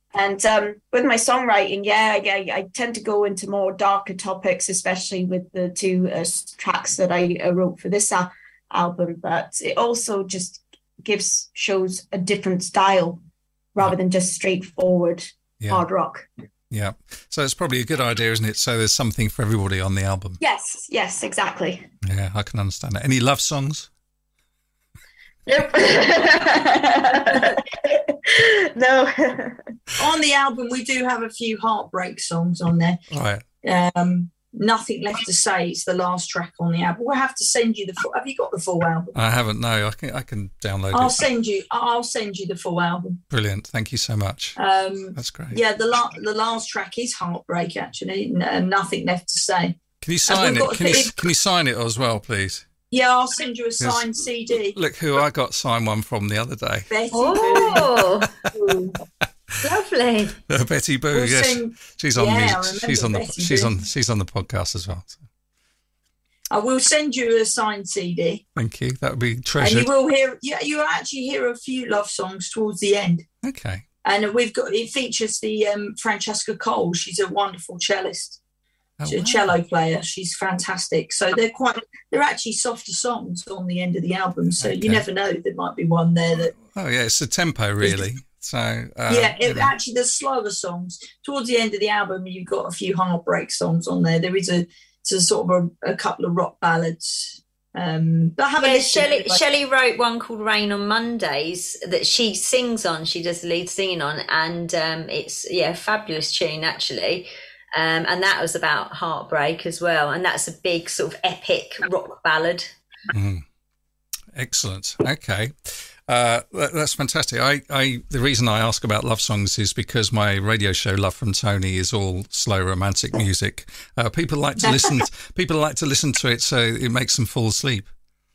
And um, with my songwriting, yeah, I, I, tend to go into more darker topics, especially with the two uh, tracks that I uh, wrote for this uh, album. But it also just gives shows a different style rather than just straightforward yeah. hard rock. Yeah. So it's probably a good idea, isn't it? So there's something for everybody on the album. Yes, yes, exactly. Yeah, I can understand that. Any love songs? Nope. no. on the album, we do have a few heartbreak songs on there. Right. Um, nothing left to say. It's the last track on the album. We'll have to send you the. Full, have you got the full album? I haven't. No, I can. I can download I'll it. send you. I'll send you the full album. Brilliant. Thank you so much. Um, That's great. Yeah, the la- the last track is heartbreak. Actually, no, nothing left to say. Can you sign it? Can you, can you sign it as well, please? Yeah, I'll send you a signed yes. CD. Look who I got signed one from the other day. Betty oh. Lovely. Uh, Betty Boo, we'll yes, sing, she's on. Yeah, she's on the. Betty she's Boo. on. She's on the podcast as well. So. I will send you a signed CD. Thank you. That would be treasured. And you will hear. Yeah, you actually hear a few love songs towards the end. Okay. And we've got it features the um, Francesca Cole. She's a wonderful cellist. Oh, wow. a cello player. She's fantastic. So they're quite. They're actually softer songs on the end of the album. So okay. you never know. There might be one there that. Oh yeah, it's the tempo really. So uh, yeah, it, actually, the slower songs towards the end of the album, you've got a few heartbreak songs on there. There is a, it's a sort of a, a couple of rock ballads. Um, but have yeah, Shelley, like, Shelley wrote one called Rain on Mondays that she sings on. She does the lead singing on, and um, it's yeah, fabulous tune actually. Um, and that was about heartbreak as well, and that's a big sort of epic rock ballad. Mm. Excellent. Okay. Uh, that, that's fantastic. I, I, the reason I ask about love songs is because my radio show, Love from Tony, is all slow romantic music. Uh, people like to listen. People like to listen to it, so it makes them fall asleep.